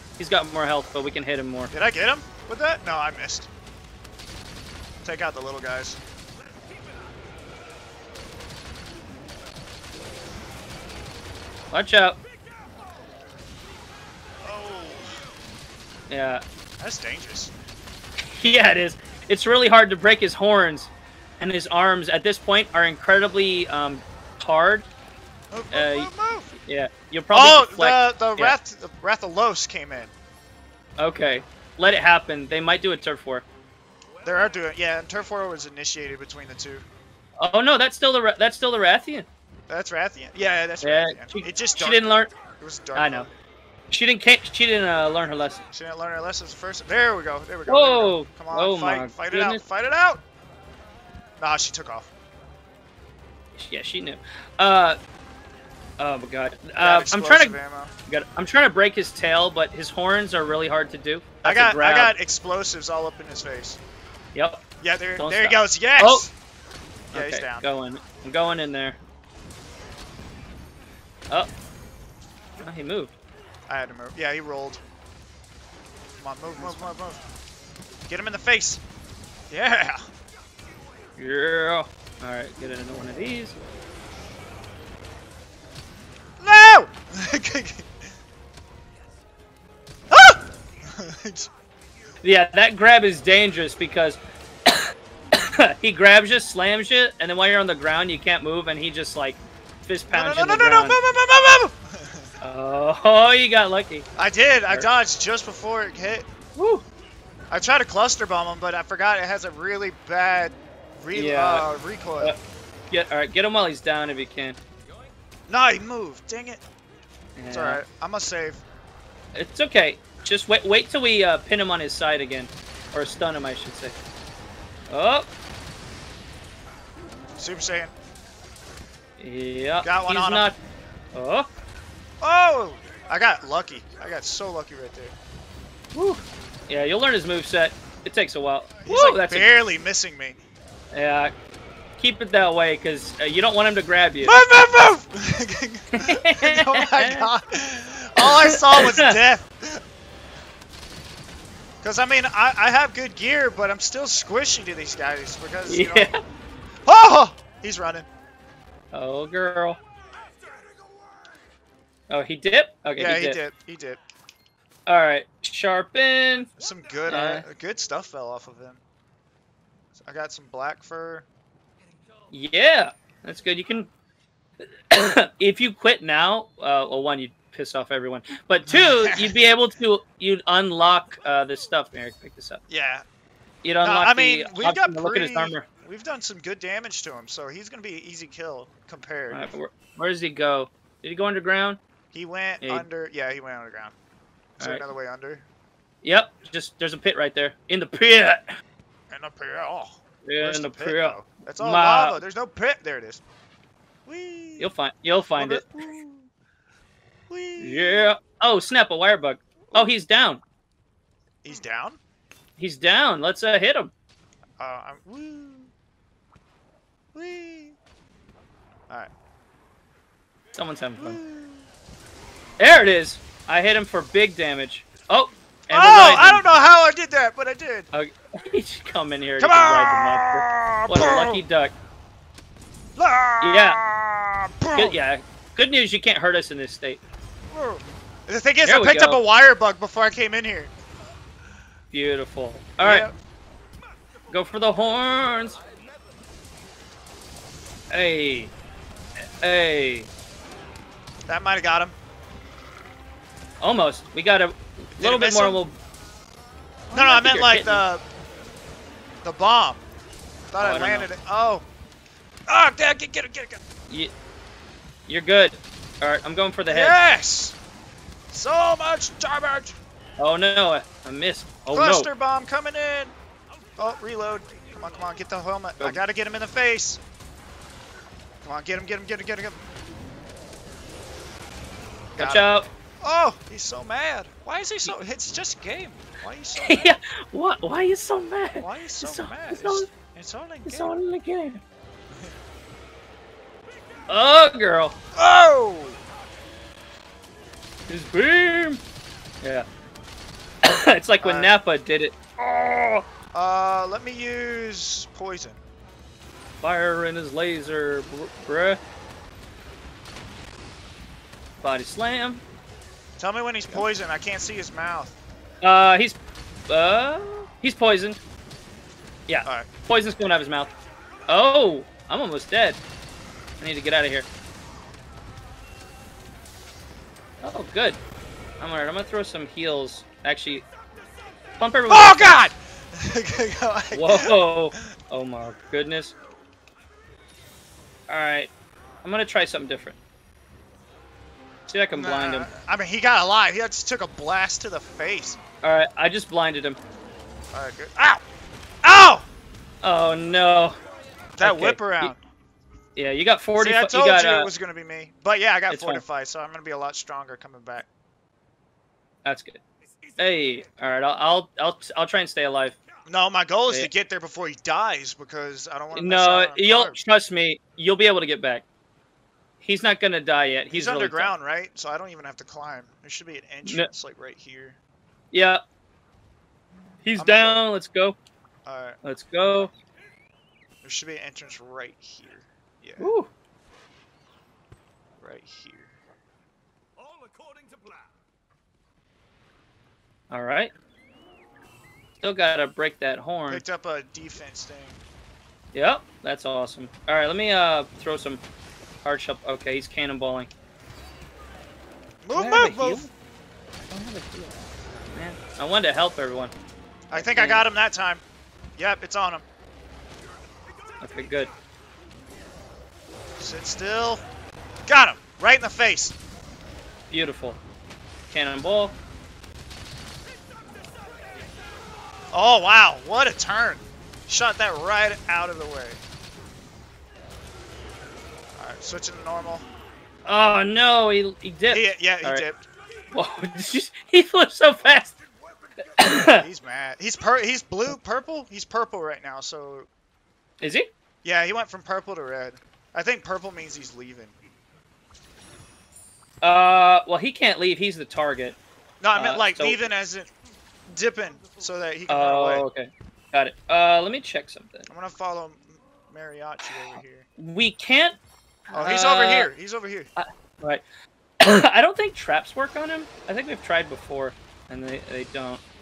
He's got more health, but we can hit him more. Did I get him with that? No, I missed. Take out the little guys. Watch out. Oh, Yeah. that's dangerous. Yeah, it is. It's really hard to break his horns, and his arms at this point are incredibly um, hard. Move, move, Uh, move. Yeah, you'll probably Oh, deflect. the the yeah. Wrath the Rathalos came in. Okay, let it happen. They might do a turf war. They are doing yeah, and Turf War was initiated between the two. Oh no, that's still the that's still the Rathian. That's Rathian. Yeah, that's Yeah, Rathian. she, it just she didn't learn. It was dark. I know. mode. She didn't. She didn't uh, learn her lesson. She didn't learn her lessons first. There we go. There we go. we go. Come on, Oh fight, fight it out, fight it out. Nah, she took off. Yeah, she knew. Uh, oh my god. Uh, I'm trying to. Got, I'm trying to break his tail, but his horns are really hard to do. I That's a got I got explosives all up in his face. Yep. Yeah, there Don't there he goes. Yes. Oh! Yeah, okay, he's down. going. I'm going in there. Oh. Oh, he moved. I had to move. Yeah, he rolled. Come on, move, move, move, move. Get him in the face. Yeah. Yeah. All right, get into one of these. No! ah! Yeah, that grab is dangerous because he grabs you, slams you, and then while you're on the ground, you can't move, and he just like fist no, no, no, no, no, no, move, move. Oh, you got lucky. I did. I dodged just before it hit. Woo. I tried to cluster bomb him, but I forgot it has a really bad re Yeah. uh, recoil. Uh, Get all right. Get him while he's down if you can. no, he moved. Dang it. It's alright. I'm gonna save. It's okay. Just wait. Wait till we uh, pin him on his side again, or stun him, I should say. Oh, Super Saiyan. Yeah. Got one he's on him. not. Oh, Oh! I got lucky. I got so lucky right there. Woo. yeah. You'll learn his move set. It takes a while. He's Woo, like that's a, barely missing me. yeah. Keep it that way, cause uh, you don't want him to grab you. Move, move, move! oh my god. All I saw was death. Because, I mean, I, I have good gear, but I'm still squishy to these guys because, you know... Yeah. Oh! He's running. Oh, girl. Oh, he dipped. Okay, yeah, he he did. He did. All right, sharpen. Some good Yeah. uh, good stuff fell off of him. I got some black fur. Yeah, that's good. You can, if you quit now, uh, well, one, you'd piss off everyone, but two, you'd be able to, you'd unlock uh, this stuff. Eric, pick this up. Yeah. You'd No, unlock I mean, we've got to look at his pretty- armor. We've done some good damage to him, so he's gonna be an easy kill compared. Right, where, where does he go? Did he go underground? He went Yeah, under. Yeah, he went underground. Is there Alright. another way under? Yep, just there's a pit right there in the pit. In the pit. Oh, Yeah, where's in the, the pit? pit. That's all Ma- lava. There's no pit. There it is. Whee! You'll find, you'll find it. Whee! Yeah. Oh snap! A wire bug. Oh, he's down. He's down. He's down. Let's uh, hit him. Uh, I'm. Woo. Whee! Someone's having fun. There it is. I hit him for big damage. Oh. And oh, I don't know how I did that, but I did. Okay. Uh, he should come in here. Come and you can ride on! What a lucky duck. Yeah. Good, yeah. Good news, you can't hurt us in this state. The thing is, There I picked up a wire bug before I came in here. Beautiful. All right, Yeah. go for the horns. Hey, hey, That might have got him. almost. We got a little bit more. him? We'll. No, no, I meant like hitting the the bomb. Thought Oh, I landed it. Oh. Oh, Dad, get, get it, get it, get it. You, you're good. All right, I'm going for the head. Yes! So much damage! Oh no, I, I missed. Oh Cluster no. bomb coming in! Oh, reload. Come on, come on, get the helmet. Go. I gotta get him in the face. Come on, get him, get him, get him, get him. Get him. Got Watch him. out. Oh, he's so mad. Why is he so? It's just game. Why are you so mad? yeah. What? Why are you so mad? Why are you so It's all- mad? it's It's, all- it's all in It's game. all in game. Oh, girl. Oh! His beam. Yeah. it's like when Uh, Nappa did it. Oh, Uh, let me use poison. Fire in his laser, br- bruh. Body slam. Tell me when he's poisoned. I can't see his mouth. Uh, he's, uh, he's poisoned. Yeah, Alright. poison's coming out of his mouth. Oh, I'm almost dead. I need to get out of here. Oh, good. I'm alright. I'm gonna throw some heals. Actually, pump everyone. Oh God! Whoa! Oh my goodness. Alright. I'm gonna try something different. See if I can blind him. I mean, he got alive. He just took a blast to the face. Alright, I just blinded him. Alright, good. Ow! Ow! Oh no. That Okay, whip around. Yeah, you got 40. See, I told you got, you uh, it was gonna be me. But yeah, I got it's fine. fortified, so I'm gonna be a lot stronger coming back. That's good. Hey, alright, I'll, I'll I'll I'll try and stay alive. No, my goal is Yeah. to get there before he dies because I don't want to. No, you'll trust me. You'll be able to get back. He's not gonna die yet. He's, He's, really underground, right? So I don't even have to climb. There should be an entrance like right here. Yeah. He's I'm gonna go- down. Let's go. All right, Let's go. there should be an entrance right here. Yeah, Woo. right here. All according to plan. All right. Still gotta break that horn. Picked up a defense thing. Yep, that's awesome. All right, let me uh throw some hard shell. Okay, he's cannonballing. Move, I move, move. I don't have a heal. Man, I wanted to help everyone. I think I got him that time. Yep, it's on him. Okay, good. Sit still. Got him. Right in the face. Beautiful. Cannonball. Oh wow, what a turn. Shot that right out of the way. Alright, switching to normal. Oh no, he he dipped. He, yeah, he All right. dipped. Whoa, did you- he flew so fast. He's mad. He's per he's blue, purple? He's purple right now, so Is he? yeah, he went from purple to red. I think purple means he's leaving. Uh, well, he can't leave. He's the target. No, I meant Uh, like so- leaving as in dipping so that he can run away. Oh, okay. Got it. Uh, let me check something. I'm gonna follow Mariachi over here. We can't. Oh, he's over uh, here. He's over here. Right. I don't think traps work on him. I think we've tried before, and they, they don't.